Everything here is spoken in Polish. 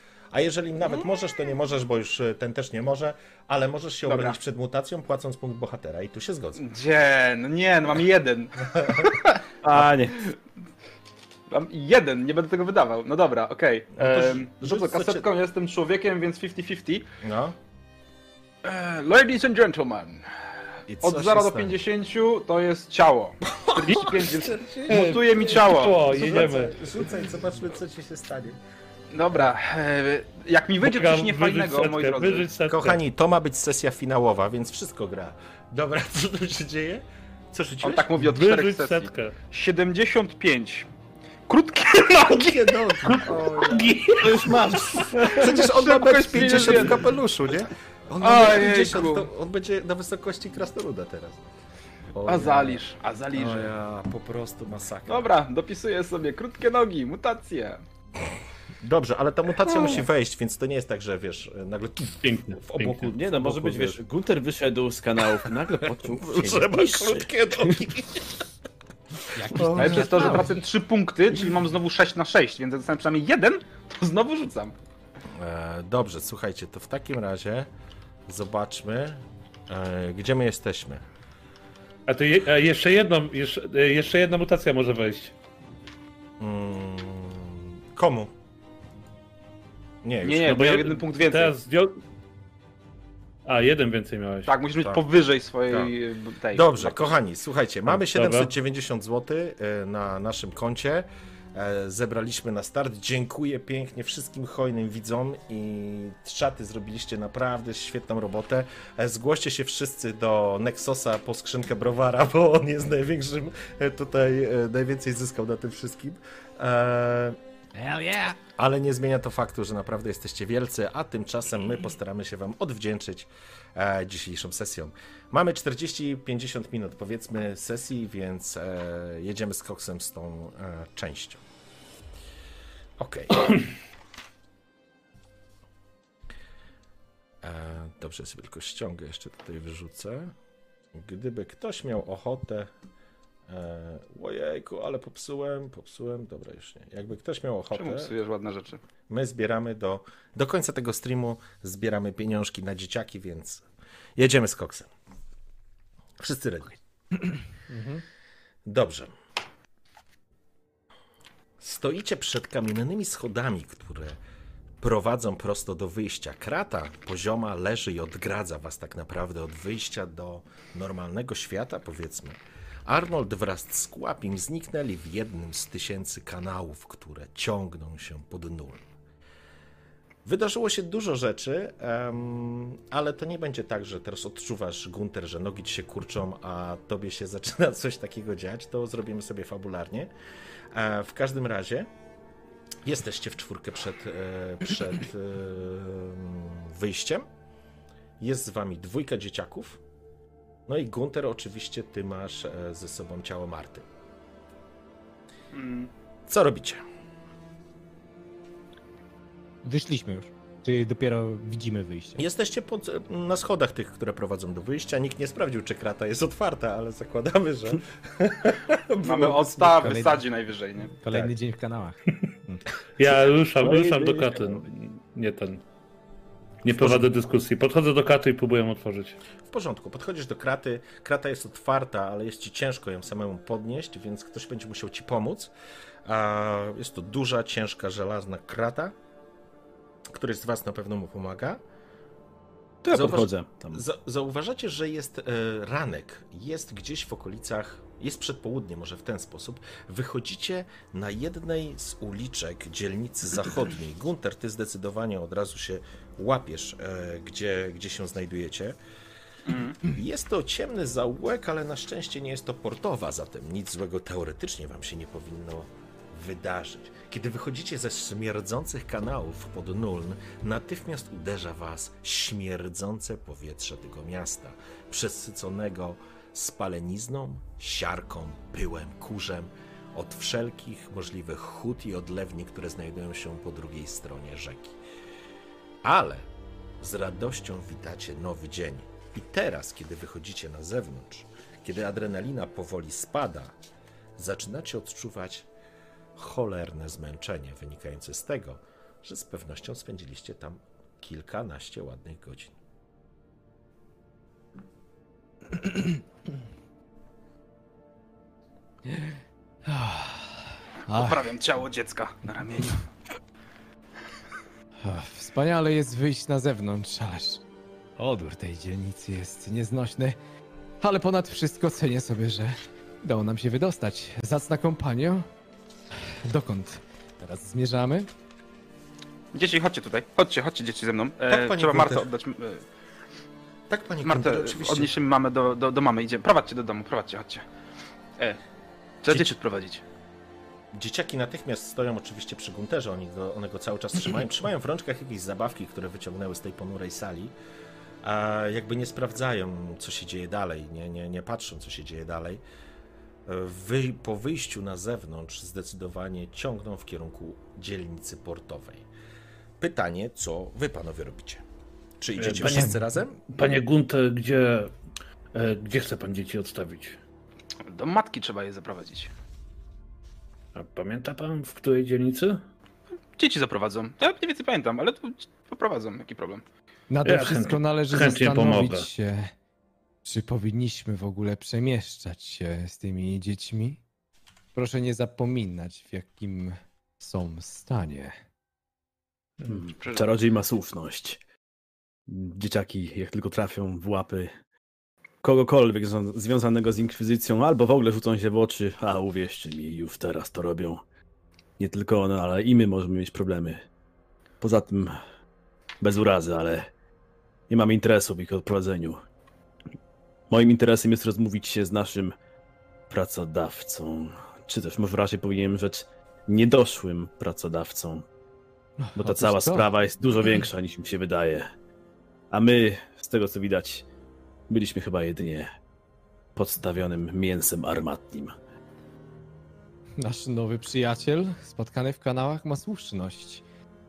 A jeżeli Mm. nawet możesz, to nie możesz, bo już e, ten też nie może, ale możesz się Dobra. obronić przed mutacją, płacąc punkt bohatera i tu się zgodzę. Gdzie? No nie, no mam jeden. A nie. Mam jeden, nie będę tego wydawał. No dobra, okej. No to Em, rzuć, Rzucę co cię- kasetką, jestem człowiekiem, więc 50-50. No. E, Ladies and gentlemen, I co od się 0 do stanie? 50 to jest ciało. 45 jest... Mutuje mi ciało. O, jedziemy. Rzucaj, zobaczmy, co ci się stanie. Dobra, e, jak mi wyjdzie Bogdan, coś wyrzuć niefajnego, moi setkę, drodzy. wyrzuć setkę. Kochani, to ma być sesja finałowa, więc wszystko gra. Dobra, co tu się dzieje? Co On rzuciłeś? tak mówi od czterech Wyrzuć sesji. setkę. 75. Krótkie nogi! Nie, no, o, ja. To już masz. Przecież on ma Szybkość być 50 w jeden. kapeluszu, nie? On ma Ojejku. 50, to on będzie na wysokości krasnoluda teraz. O ja. Azalisz, O azaliże. ja, po prostu masakra. Dobra, dopisuję sobie krótkie nogi, mutacje. Dobrze, ale ta mutacja musi wejść, więc to nie jest tak, że wiesz, nagle tu Piękne, w piękne. obłoku. Nie no, w może obłoku, być, wiesz, Gunter wyszedł z kanałów, nagle poczuł Że ma krótkie nogi. Jakiś Ale przez to, że wracam 3 punkty, czyli mam znowu 6 na 6, więc jak dostałem przynajmniej jeden, to znowu rzucam. E, dobrze, słuchajcie, to w takim razie zobaczmy, e, gdzie my jesteśmy. A to je, a jeszcze jedną, jeszcze, e, jeszcze jedna mutacja może wejść. Mm, komu? Nie, już Nie, nie, no bo bo ja ja- jeden punkt więcej. Teraz zdjął... A, jeden więcej miałeś. Tak, musisz mieć Tak. powyżej swojej b- tej. Dobrze, kochani, słuchajcie, mamy Dobra. 790 zł e, na naszym koncie. E, Zebraliśmy na start. Dziękuję pięknie wszystkim hojnym widzom i szaty zrobiliście naprawdę świetną robotę. E, Zgłoście się wszyscy do Nexosa po skrzynkę browara, bo on jest największym e, tutaj, e, najwięcej zyskał na tym wszystkim. E, Hell yeah! ale nie zmienia to faktu, że naprawdę jesteście wielcy, a tymczasem my postaramy się Wam odwdzięczyć e, dzisiejszą sesją. Mamy 40-50 minut powiedzmy sesji, więc e, jedziemy z koksem z tą e, częścią. Okej. E, Dobrze, sobie tylko ściągę, jeszcze tutaj wyrzucę. Gdyby ktoś miał ochotę E, ojejku, ale popsułem, popsułem, dobra już nie. Jakby ktoś miał Czemu ochotę, psujesz ładne rzeczy? my zbieramy do, do końca tego streamu, zbieramy pieniążki na dzieciaki, więc jedziemy z koksem. Wszyscy ready. Dobrze. Stoicie przed kamiennymi schodami, które prowadzą prosto do wyjścia. Krata pozioma leży i odgradza was tak naprawdę od wyjścia do normalnego świata, powiedzmy. Arnold wraz z Kłapim zniknęli w jednym z tysięcy kanałów, które ciągną się pod nul. Wydarzyło się dużo rzeczy, em, ale to nie będzie tak, że teraz odczuwasz, Gunter, że nogi ci się kurczą, a tobie się zaczyna coś takiego dziać. To zrobimy sobie fabularnie. E, w każdym razie jesteście w czwórkę przed, e, przed e, wyjściem. Jest z wami dwójka dzieciaków. No i Gunter, oczywiście, ty masz e, ze sobą ciało Marty. Mm, Co robicie? Wyszliśmy już. Czyli dopiero widzimy wyjście. Jesteście pod, na schodach tych, które prowadzą do wyjścia. Nikt nie sprawdził, czy krata jest otwarta, ale zakładamy, że. Mamy odstaw, kolejny. wysadzi najwyżej, nie? Kolejny dzień w kanałach. Ja ruszam, No i- ruszam do katy. Nie ten. Nie prowadzę dyskusji. Podchodzę do katy i próbuję ją otworzyć. W porządku, podchodzisz do kraty. Krata jest otwarta, ale jest ci ciężko ją samemu podnieść, więc ktoś będzie musiał ci pomóc. A jest to duża, ciężka, żelazna krata. Któryś z was na pewno mu pomaga. To ja Zauważ- podchodzę. Tam. Za- zauważacie, że jest e, ranek. Jest gdzieś w okolicach, jest przedpołudnie, może w ten sposób. Wychodzicie na jednej z uliczek dzielnicy zachodniej. Gunter, ty zdecydowanie od razu się łapiesz, e, gdzie, gdzie się znajdujecie. Jest to ciemny zaułek, ale na szczęście nie jest to portowa, zatem nic złego teoretycznie wam się nie powinno wydarzyć. Kiedy wychodzicie ze śmierdzących kanałów pod Nuln, natychmiast uderza was śmierdzące powietrze tego miasta, przesyconego spalenizną, siarką, pyłem, kurzem od wszelkich możliwych hut i odlewni, które znajdują się po drugiej stronie rzeki. Ale z radością witacie nowy dzień. I teraz, kiedy wychodzicie na zewnątrz, kiedy adrenalina powoli spada, zaczynacie odczuwać cholerne zmęczenie wynikające z tego, że z pewnością spędziliście tam kilkanaście ładnych godzin. Poprawiam ciało dziecka na ramieniu. Ach, Wspaniale jest wyjść na zewnątrz, ależ odór tej dzielnicy jest nieznośny. Ale ponad wszystko cenię sobie, że udało nam się wydostać. Zacna kompanio. Dokąd teraz zmierzamy? Dzieci, chodźcie tutaj. Chodźcie, chodźcie dzieci ze mną. E, Tak, panie trzeba Martę Wójtek. oddać. E, Tak, panie Martę, Kunter, oczywiście. odniesiemy mamę do, do, do mamy. Idziemy. Prowadźcie do domu, prowadźcie, chodźcie. E, trzeba Dzieci- dzieci odprowadzić. Dzieciaki natychmiast stoją oczywiście przy Gunterze, oni go, one go cały czas trzymają. Trzymają w rączkach jakieś zabawki, które wyciągnęły z tej ponurej sali. A jakby nie sprawdzają, co się dzieje dalej, nie, nie, nie patrzą, co się dzieje dalej. E, Wy, po wyjściu na zewnątrz zdecydowanie ciągną w kierunku dzielnicy portowej. Pytanie, co wy panowie robicie? Czy idziecie panie- wszyscy razem? Panie Gunte, gdzie. e, Gdzie chce pan dzieci odstawić? Do matki trzeba je zaprowadzić. A pamięta pan, w której dzielnicy? Dzieci zaprowadzą. Ja mniej więcej pamiętam, ale to poprowadzą. Jaki problem? Nade Ja wszystko chętnie- należy chętnie zastanowić pomogę. się, czy powinniśmy w ogóle przemieszczać się z tymi dziećmi. Proszę nie zapominać, w jakim są stanie. Czarodziej ma słuszność. Dzieciaki, jak tylko trafią w łapy kogokolwiek zą- związanego z inkwizycją, albo w ogóle rzucą się w oczy, a uwierzcie mi, już teraz to robią. Nie tylko one, ale i my możemy mieć problemy. Poza tym, bez urazy, ale nie mamy interesu w ich odprowadzeniu. Moim interesem jest rozmówić się z naszym pracodawcą, czy też może raczej powinienem rzec niedoszłym pracodawcą. Bo ta Otóż cała to. sprawa jest dużo większa niż mi się wydaje. A my, z tego co widać, byliśmy chyba jedynie podstawionym mięsem armatnim. Nasz nowy przyjaciel, spotkany w kanałach, ma słuszność.